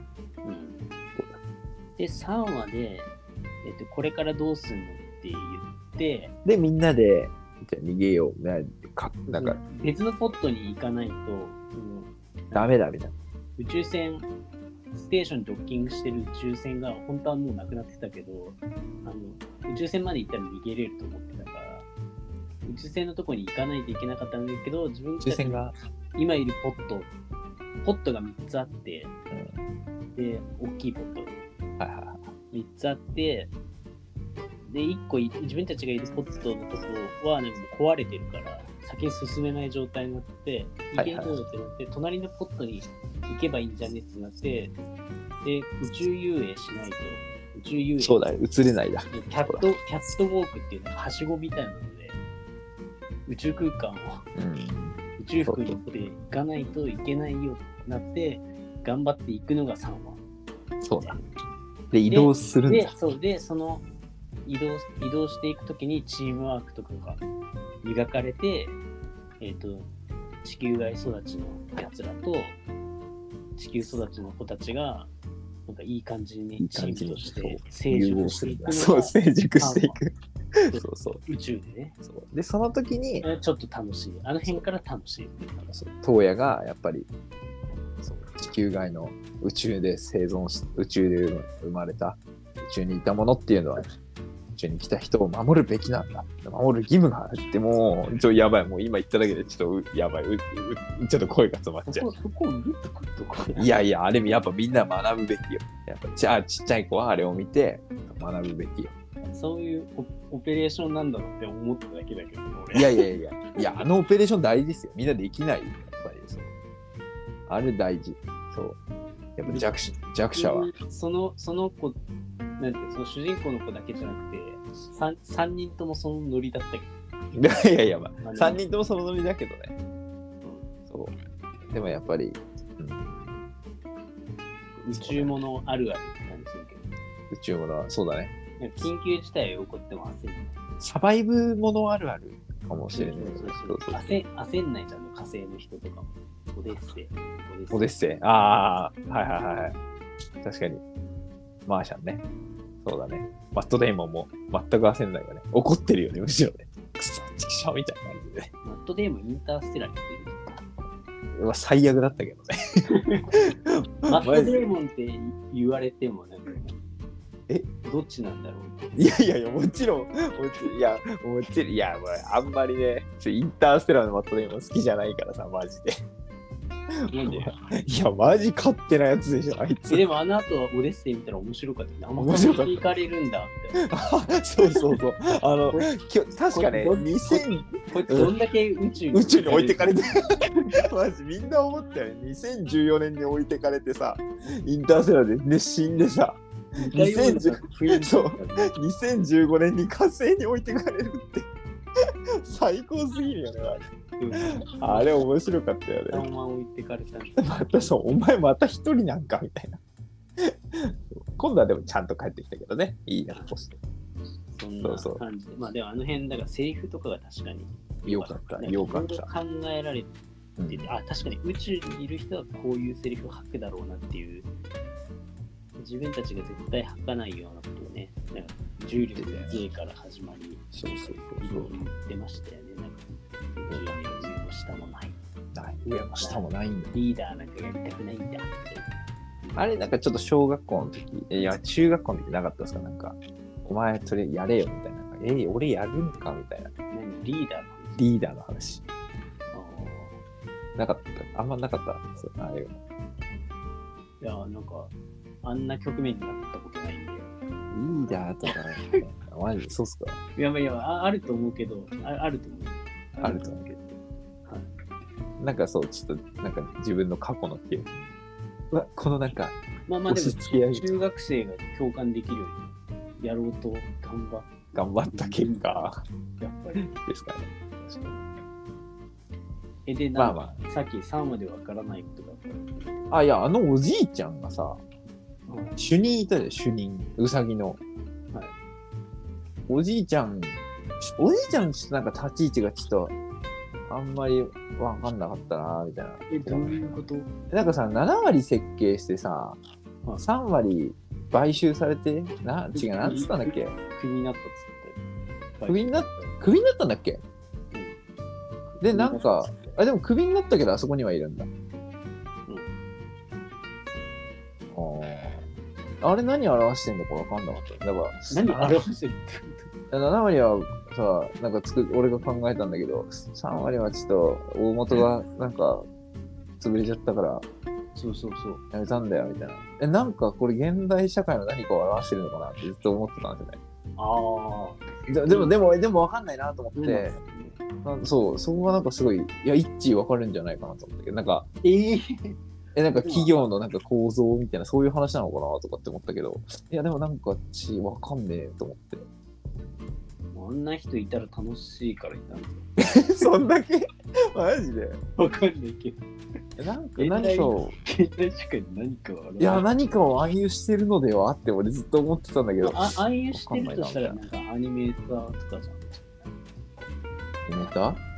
で、3話で、えっと、これからどうすんのって言って、で、みんなで、じゃあ逃げよう。なかなんか、別のポットに行かないと、そのダメだみたいな。宇宙船ステーションにドッキングしてる宇宙船が本当はもうなくなってたけどあの宇宙船まで行ったら逃げれると思ってたから宇宙船のとこに行かないといけなかったんだけど自分たちが。今いるポットポットが3つあって、で大きいポットはいはいはい。 3つあってで1個い自分たちがいるポットのとこはなんかもう壊れてるから先に進めない状態になって行はいけそうってなって、隣のポットに行けばいいんじゃねってなってで宇宙遊泳しないと宇宙遊泳そうだよ、映れないだ。キャットキャットウォークっていうのはしごみたいなので宇宙空間をうん。宇宙服に乗って行かないといけないよってなって頑張って行くのが3話。そうだ。で、移動するんでだ。そうでその移動移動していくときにチームワークとかが磨かれて、えー、と地球外育ちのやつらと地球育ちの子たちがなんかいい感じいにいチー感じムにとして成融合熟しすてるいんくだ。のそう、成熟しがていく。そうそう宇宙でねそう。で、その時に、ちょっと楽しいあの辺から楽しいそう東野がやっぱりそう地球外の宇宙で生存し宇宙で生まれた宇宙にいたものっていうのは宇宙に来た人を守るべきなんだ守る義務があるってもうちょっとやばいもう今言っただけでちょっとうやばいううちょっと声が詰まっちゃそうこそこをぐっとくっとこういやいやあれやっぱみんな学ぶべきよやっぱちあちっちゃい子はあれを見て学ぶべきよそういうオオペレーションなんだろうって思っただけだけど俺いやいやいやいやあのオペレーション大事ですよみんなできないよやっぱりそうあれ大事そうやっぱ弱者弱者はそのその子なんていうのその主人公の子だけじゃなくて 3, 三人ともそのノリだったけどい やいやいや、ままああ、ね3人ともそのノリだけどね。そう。でもやっぱり、うん、宇宙ものあるあるって感じするけど宇宙ものは、そうだね。なんか緊急事態が起こっても焦んないサバイブものあるあるかもしれない。そそううそうそう焦焦んないじゃん火星の人とかもオデッセイオデッセイ。ああ、はいはいはいはい。確かに。マーシャンね。そうだね。マットデイモンも全く焦んないよね。怒ってるよね、むしろね。くそ、ちくしょうみたいな感じでね。マットデイもインターステラーに出て るうわ最悪だったけどね。 マットデイモンって言われてもなんかえどっちなんだろういやいやいや、もちろん、もちろん、いや、もちろん、いや、もうあんまりね、ちょインターステラーのマットデイモン好きじゃないからさ、マジで。なんでいや、マジ勝手なやつでしょ、あいつえ。でもあの後はオデッセイ見たら面白かったよねあ面白かった行かれるんだみたい なそうそうそう。あの、きょ確かね、こ2000こいつどんだけ宇宙宇宙に置いてかれて、 マジみんな思ったよね。2014年に置いてかれてさ、インターセラーで、ね、死んでさ、似たような雰囲気だったね2015年に火星に置いてかれるって、 最高すぎるよね。あれあれ面白かったよね。 3万置いてかれたんだまたそう、お前また一人なんかみたいな。今度はでもちゃんと帰ってきたけどね、いいやつとして。そんそうそうな感じでまあでもあの辺だからセリフとかが確かによかった、ねよかっいろた。いろ考えられてうんてあ確かに宇宙にいる人はこういうセリフを吐くだろうなっていう自分たちが絶対吐かないようなことをねなんか重力の税から始まりそうそういそろういろ言ってましたよねなんか宇宙には上も下もないない上も下もないんだリーダーなんかやりたくないんだってあれなんかちょっと小学校の時いや中学校の時なかったですかなんかお前それやれよみたいなえー俺やるんかみたいな何リーダーの話リーダーの話あーなかったあんまなかったそうあれいや、なんか、あんな局面になったことないんで。リーダーとかねマジそうっすかいや、まあいや、ああると思うけど、ああると思う。あると思うけど。なんかそうちょっとなんか自分の過去の記憶うわこのなんかまあまあ、で押し付け合も、い中学生が共感できるように、やろうと頑張っ頑張った結果て、やっぱり。ですかねえ、で、まなあんか、まさっき3までわからないことがあった。ああいやあのおじいちゃんがさうん主任いたで主任うさぎの、はいおじいちゃんおじいちゃんちょっとなんか立ち位置がちょっとあんまりわかんなかったな、みたいな。え、どういうことなんかさ、7割設計してさ、はい3割買収されて、な、違う、なんつったんだっけクビになったっつって。クビになっクビになったんだっけで、なんか、あ、でもクビになったけど、あそこにはいるんだ。あーあれ何表してんのかわかんなかった。だから、何あ表してるって7割はさ、なんかつく、俺が考えたんだけど、3割はちょっと、大元がなんか、潰れちゃったから、そうそうそう。やめたんだよ、みたいな。え、なんかこれ現代社会の何かを表してるのかなってずっと思ってたんですよね。あであ。でも、でも、でも分かんないなと思どっうなんてす、かねなんそう、そこがなんかすごい、いや、一致分かるんじゃないかなと思ったけど、なんか、えええ、なんか企業のなんか構造みたいな、そういう話なのかなとかって思ったけど、いや、でもなんか、ち、分かんねえと思って。あんな人いたら楽しいからいたんですよ。 そんだけマジでわかんないけど。 えなんか、現代何そう。現代社会に何かはあるいや、何かを暗喩してるのではって俺ずっと思ってたんだけど、あああいうしてるとしたら、なんかアニメーターとかじゃん。ネタ